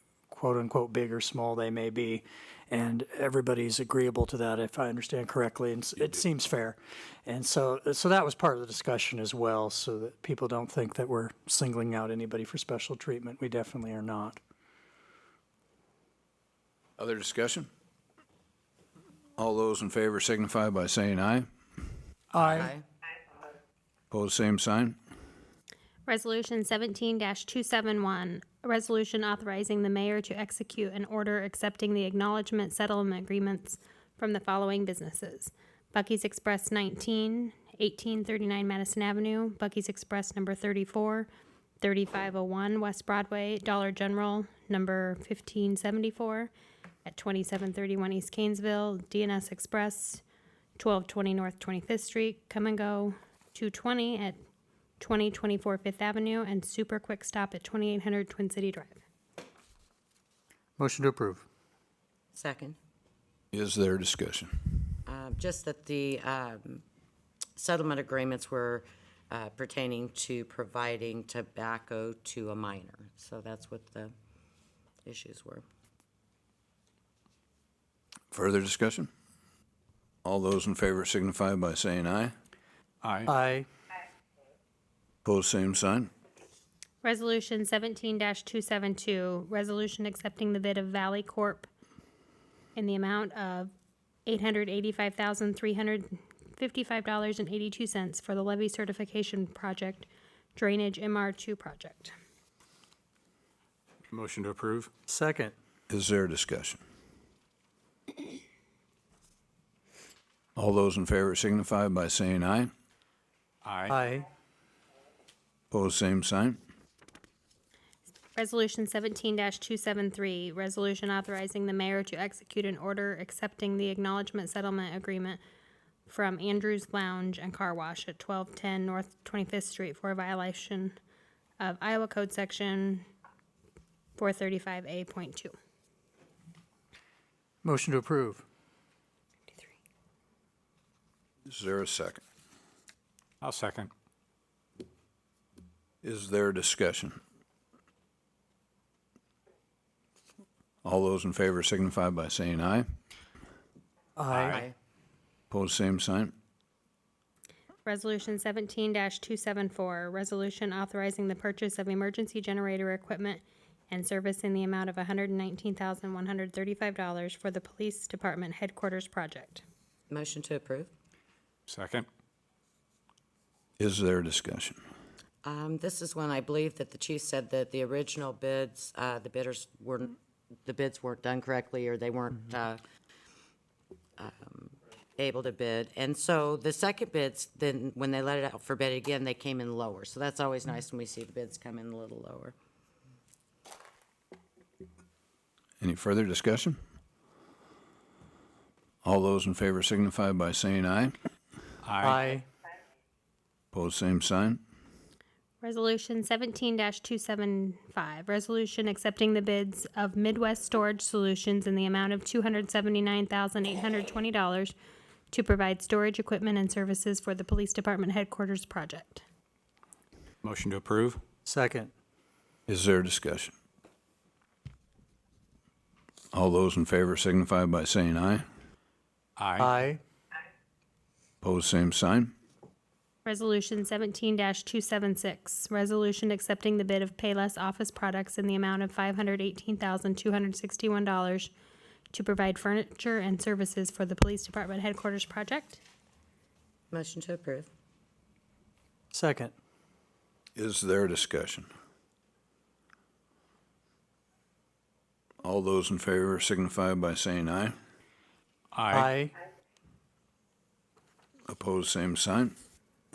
quote unquote big or small they may be. And everybody's agreeable to that, if I understand correctly, and s- it seems fair. And so, so that was part of the discussion as well, so that people don't think that we're singling out anybody for special treatment. We definitely are not. Other discussion? All those in favor signify by saying aye. Aye. Pose same sign. Resolution seventeen two seven one, a resolution authorizing the mayor to execute an order accepting the acknowledgement settlement agreements from the following businesses. Bucky's Express 19, 1839 Madison Avenue, Bucky's Express number 34, 3501 West Broadway, Dollar General number fifteen seventy-four at twenty-seven thirty-one East Canesville, DNS Express, twelve twenty North Twenty-Fifth Street, Come and Go, two twenty at 2024 Fifth Avenue and Super Quick Stop at 2800 Twin City Drive. Motion to approve. Second. Is there discussion? Uh, Just that the um, settlement agreements were uh, pertaining to providing tobacco to a minor. So that's what the issues were. Further discussion? All those in favor signify by saying aye. Aye. Aye. Pose same sign. Resolution 17-272, resolution accepting the bid of Valley Corp in the amount of $885,355.82 for the levy certification project drainage MR2 project. Motion to approve. Second. Is there discussion? All those in favor signify by saying aye. Aye. Aye. Pose same sign. Resolution seventeen two seven three, resolution authorizing the mayor to execute an order accepting the acknowledgement settlement agreement from Andrews Lounge and Car Wash at twelve ten North Twenty-Fifth Street for a violation of Iowa Code Section four thirty-five A point two. Motion to approve. Is there a second? I'll second. Is there discussion? All those in favor signify by saying aye. Aye. Pose same sign. Resolution seventeen two seven four, resolution authorizing the purchase of emergency generator equipment and service in the amount of hundred and nineteen thousand, one hundred thirty-five dollars for the Police Department Headquarters Project. Motion to approve. Second. Is there discussion? Um, This is when I believe that the chief said that the original bids, uh, the bidders weren't, the bids weren't done correctly, or they weren't uh, um, able to bid. And so the second bids, then, when they let it out for bid again, they came in lower. So that's always nice when we see the bids come in a little lower. Any further discussion? All those in favor signify by saying aye. Aye. Pose same sign. Resolution seventeen two seven five, resolution accepting the bids of Midwest Storage Solutions in the amount of two hundred seventy-nine thousand eight hundred twenty dollars to provide storage equipment and services for the Police Department Headquarters Project. Motion to approve. Second. Is there discussion? All those in favor signify by saying aye. Aye. Pose same sign. Resolution seventeen two seven six, resolution accepting the bid of Payless Office Products in the amount of five hundred eighteen thousand two hundred sixty-one dollars to provide furniture and services for the Police Department Headquarters Project. Motion to approve. Second. Is there discussion? All those in favor signify by saying aye. Aye. Opposed, same sign.